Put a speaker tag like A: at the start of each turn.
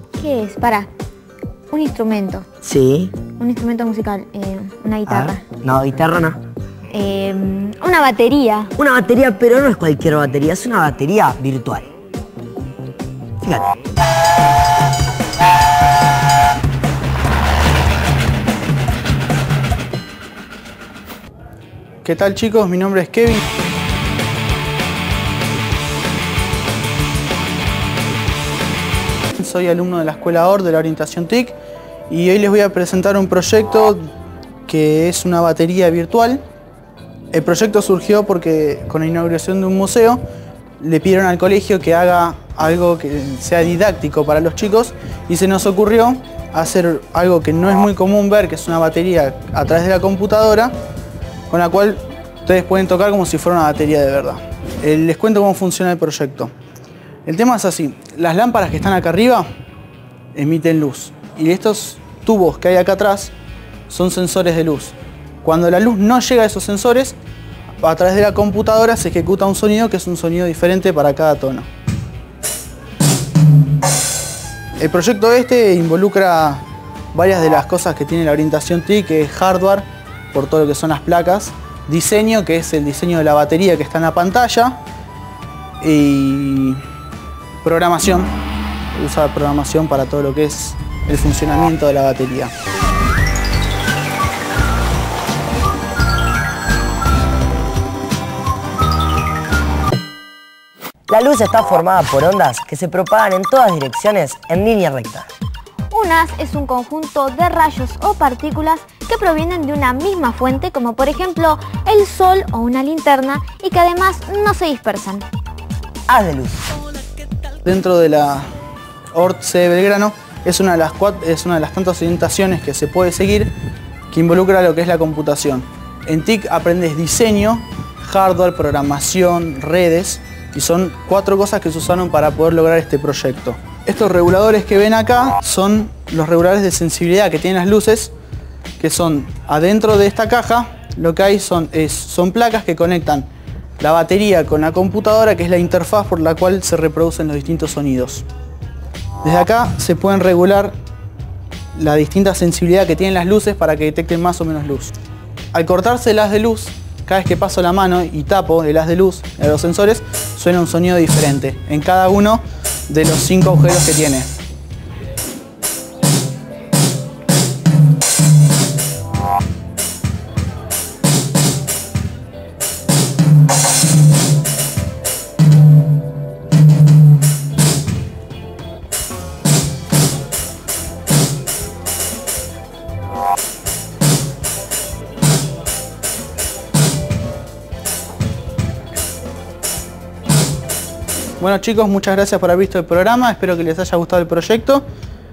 A: ¿Qué es? Para. Un instrumento.
B: Sí.
A: Un instrumento musical. eh, una guitarra.
B: No, guitarra no.
A: Eh, una batería.
B: Una batería, pero no es cualquier batería, es una batería virtual. Fíjate.
C: ¿Qué tal chicos? Mi nombre es Kevin. Soy alumno de la Escuela OR de la orientación TIC y hoy les voy a presentar un proyecto que es una batería virtual. El proyecto surgió porque con la inauguración de un museo le pidieron al colegio que haga algo que sea didáctico para los chicos y se nos ocurrió hacer algo que no es muy común ver, que es una batería a través de la computadora con la cual ustedes pueden tocar como si fuera una batería de verdad. Eh, les cuento cómo funciona el proyecto. El tema es así, las lámparas que están acá arriba emiten luz y estos tubos que hay acá atrás son sensores de luz. Cuando la luz no llega a esos sensores, a través de la computadora se ejecuta un sonido que es un sonido diferente para cada tono. El proyecto este involucra varias de las cosas que tiene la orientación TIC, que es hardware, por todo lo que son las placas, diseño, que es el diseño de la batería que está en la pantalla, y programación, usa programación para todo lo que es el funcionamiento de la batería.
B: La luz está formada por ondas que se propagan en todas direcciones en línea recta.
A: Es un conjunto de rayos o partículas que provienen de una misma fuente, como por ejemplo el sol o una linterna, y que además no se dispersan.
B: Haz de luz.
C: Dentro de la ORT de Belgrano es una de las, cuat- es una de las tantas orientaciones que se puede seguir que involucra lo que es la computación. En TIC aprendes diseño, hardware, programación, redes y son cuatro cosas que se usaron para poder lograr este proyecto. Estos reguladores que ven acá son los reguladores de sensibilidad que tienen las luces, que son adentro de esta caja, lo que hay son, son placas que conectan la batería con la computadora, que es la interfaz por la cual se reproducen los distintos sonidos. Desde acá se pueden regular la distinta sensibilidad que tienen las luces para que detecten más o menos luz. Al cortarse el haz de luz, cada vez que paso la mano y tapo el haz de luz de los sensores, suena un sonido diferente en cada uno de los cinco agujeros que tiene. Bueno chicos, muchas gracias por haber visto el programa, espero que les haya gustado el proyecto